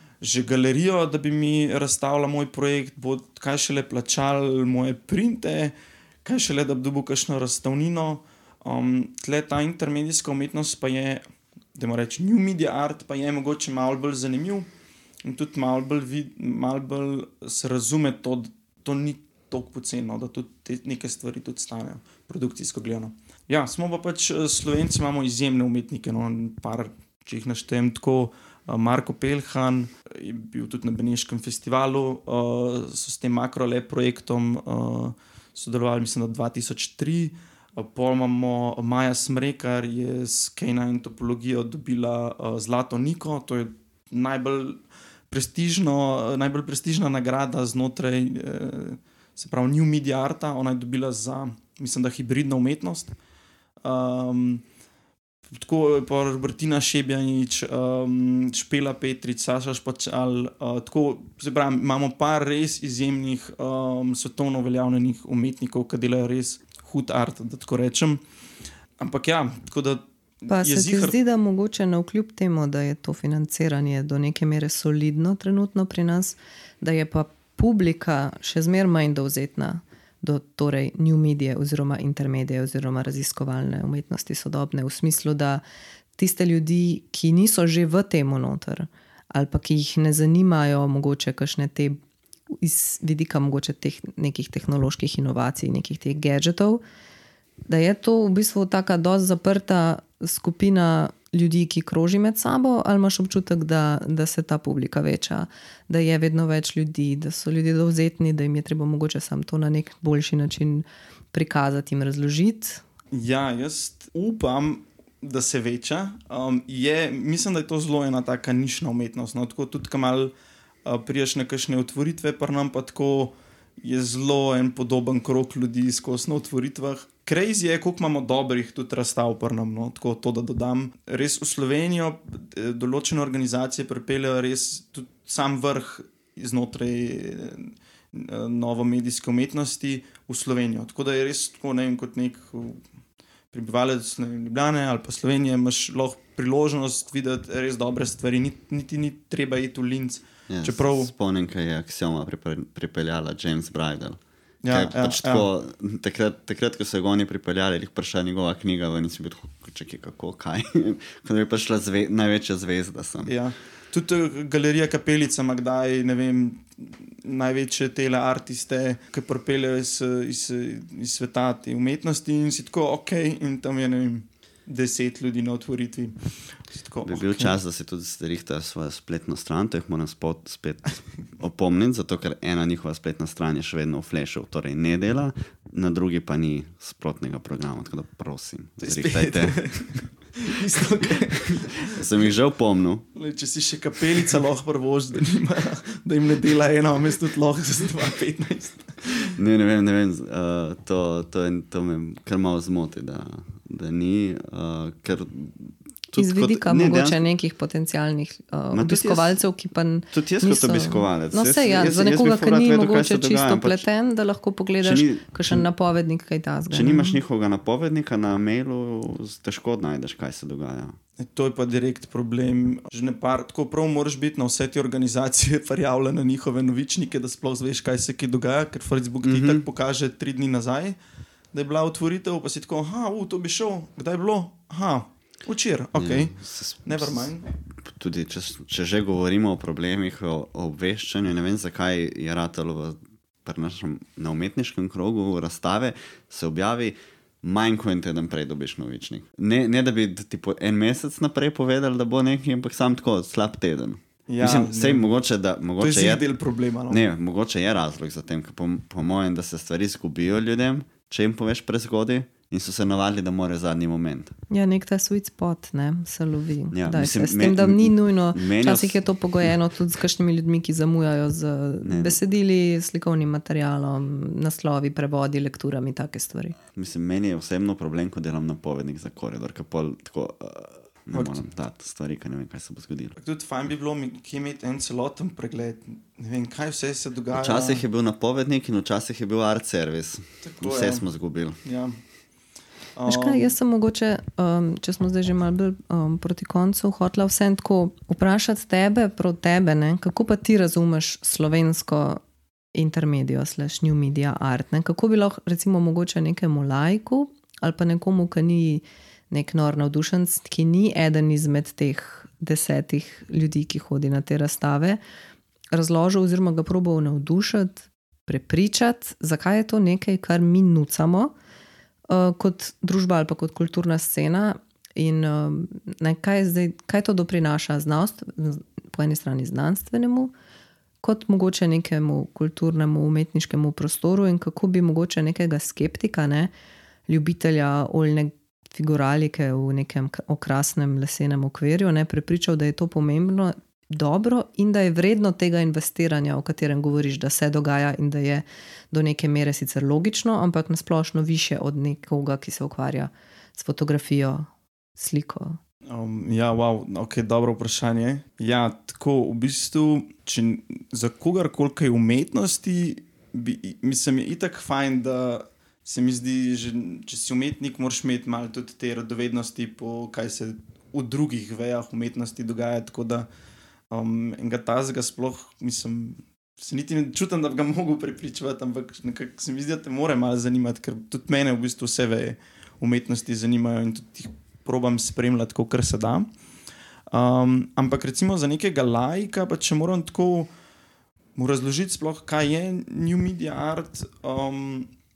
že galerijo, da bi mi razstavila moj projekt, bo kaj šele plačal moje printe, kaj šele da bi dobil kakšno razstavnino. Um, tle ta intermedijska umetnost pa je, da moramo reči, new media art, pa je mogoče malo bolj zanimiv in tudi malo bolj, vid, malo bolj se razume to, da to ni tako poceni, da tudi te neke stvari tudi stanejo, produkcijsko gledano. Ja, smo pa pač eh, Slovenci, imamo izjemne umetnike, no, par, če jih naštejem tako. Marko Pelhan je bil tudi na Beneškem festivalu, uh, so s tem makrole projektom uh, sodelovali, mislim, da 2003. Pol imamo Maja Smrekar, je s Kejna in topologijo dobila uh, Zlato Niko, to je najbolj, najbolj prestižna nagrada znotraj, eh, se pravi, New Media Arta. Ona je dobila za, mislim, da hibridno umetnost. Um, tako pa Robertina Šebjanič, um, Špela Petrič, Saša Špačal. Uh, tako, pravi, imamo par res izjemnih um, svetovno veljavljenih umetnikov, ki delajo res hud art, da tako rečem. Ampak ja, tako da. Pa se ti zdi, da mogoče na vkljub temu, da je to financiranje do neke mere solidno trenutno pri nas, da je pa publika še zmeraj manj dovzetna do torej, new medije oziroma intermedije oziroma raziskovalne umetnosti sodobne, v smislu, da tiste ljudi, ki niso že v tem noter ali pa ki jih ne zanimajo, mogoče kakšne te iz vidika mogoče teh nekih tehnoloških inovacij, nekih teh gadgetov, da je to v bistvu tako dosti zaprta skupina ljudi, ki kroži med sabo, ali imaš občutek, da, da se ta publika veča, da je vedno več ljudi, da so ljudje dovzetni, da jim je treba mogoče samo to na nek boljši način prikazati in razložiti. Ja, jaz upam. Da se veča. Um, je, mislim, da je to zelo ena taka nišna umetnost. No, tako tudi, ko malo uh, priješ na kakšne otvoritve, pa nam pa tako je zelo en podoben krok ljudi skozi na otvoritvah. Crazy je, koliko imamo dobrih tudi razstav, prnam, no? tako to, da dodam. Res v Slovenijo eh, določene organizacije pripeljejo res tudi sam vrh znotraj eh, novo medijske umetnosti v Slovenijo. Tako da je res tako, ne vem, kot nek prebivalec Ljubljane ali pa Slovenije, imaš lahko priložnost videti res dobre stvari, niti, niti ni treba iti v Linz. Ja, Čeprav... Spomnim, kaj je Axioma pripeljala James Bridal. Ja, ja, pač ja. Tako, takrat, takrat, ko so ga oni pripeljali, je prišla njegova knjiga, in si bil čakaj, kako, kaj. Ko je prišla zve, največja zvezda. Ja. Tudi eh, galerija Kapelica ima kdaj, ne vem, največje tele artiste, ki propeljejo iz, iz, iz sveta te umetnosti in si tako ok, in tam je ne vem. Deset ljudi na otvoritvi. Tako, Bi bil okej. čas, da si tudi zrihta svojo spletno stran, to jih moram spot, spet opomniti, zato ker ena njihova spletna stran je še vedno v flashu, torej ne dela, na drugi pa ni sprotnega programa. Tako da prosim, zrihtajte. Isto, Sem jih že opomnil, Lej, Če si še kapelica, lahko prvoš, da, nima, da jim ne dela eno, mesto tudi lahko za 2,15. ne, ne vem, ne vem uh, to, to, to me kar malo zmoti, da, da ni. Uh, ker Iz kot- vidika ne, mogoče dejansko- nekih potencialnih uh, jaz- obiskovalcev, ki pa n- Tudi jaz kot obiskovalec. No, vse ja, jaz- za nekoga, ki ni vedel, se mogoče dogaja, čisto ampak pleten, da lahko pogledaš kakšen napovednik, kaj ta zgodi. Če nimaš njihovega napovednika na mailu, z- težko najdeš, kaj se dogaja. To je pa direkt problem. Že ne par, tako prav moraš biti na vse te organizacije prijavljen na njihove novičnike, da sploh zveš, kaj se ki dogaja, ker Facebook ti Mhm. tako pokaže tri dni nazaj, da je bila otvoritev, pa si tako, ah, to bi šel, kdaj je bilo? Aha, včeraj, ok, Ja, s- never mind. Tudi če, če že govorimo o problemih, o, o obveščanju, ne vem, zakaj je ratalo v, našem, na umetniškem krogu razstave, se objavi. Manj kot en teden prej dobiš novičnik. Ne, ne da bi ti en mesec naprej povedali, da bo nekaj, ampak sam tako slab teden. Ja, Mislim, ne. sej, mogoče, da, je mogoče zig je, del problema. No? ne, mogoče je razlog za tem, po, po mojem, da se stvari zgubijo ljudem, če jim poveš prezgodaj in so se navadili, da morajo zadnji moment. Ja, nek ta sweet spot ne, se lovi. Ja, Daj mislim, se, s tem, da ni nujno. Včasih je to pogojeno tudi s kakšnimi ljudmi, ki zamujajo z Ne. besedili, slikovnim materialom, naslovi, prevodi, lekturami, take stvari. Mislim, meni je osebno problem, ko delam napovednik za koridor, ker pol tako uh, ne Ot- morem dati stvari, ker ne vem, kaj se bo zgodilo. Tudi fajn bi bilo kje imeti en celoten pregled, ne vem, kaj vse se dogaja. Včasih je bil napovednik in včasih je bil art service. Tako Vse je. smo izgubili. Ja. Veš kaj, jaz sem mogoče, um, če smo zdaj že malo bolj um, proti koncu, hotela vsem tako vprašati tebe, prav tebe, ne? kako pa ti razumeš slovensko intermedijo, slash new media art. Ne? Kako bi lahko, recimo, mogoče nekemu lajku ali pa nekomu, ki ni nek nor navdušenc, ki ni eden izmed teh desetih ljudi, ki hodi na te razstave, razložil oziroma ga probal navdušiti, prepričati, zakaj je to nekaj, kar mi nucamo uh, kot družba ali pa kot kulturna scena. In um, ne, kaj, zdaj, kaj to doprinaša znanstv, po eni strani znanstvenemu, kot mogoče nekemu kulturnemu, umetniškemu prostoru, in kako bi mogoče nekega skeptika, ne, ljubitelja oljne figuralike v nekem okrasnem lesenem okvirju, ne, prepričal, da je to pomembno, dobro in da je vredno tega investiranja, o katerem govoriš, da se dogaja in da je do neke mere sicer logično, ampak nasplošno više od nekoga, ki se ukvarja s fotografijo, sliko. Um, ja, wow, okay, dobro vprašanje. Ja, tako v bistvu, če za kogarkoli kaj umetnosti, bi, mislim, je itak fajn, da se mi zdi, že, če si umetnik, moraš imeti malo tudi te radovednosti, po kaj se v drugih vejah umetnosti dogaja. Tako da um, enega tazga sploh, mislim. Se niti ne čutim, da bi ga mogel prepričati, ampak nekako se mi zdi, da te more malo zanimati, ker tudi mene v bistvu vse veje umetnosti zanimajo in tudi jih probam spremljati, kot se da. Um, ampak recimo za nekega lajka, pa če moram tako mu razložiti, sploh, kaj je New Media Art. Um,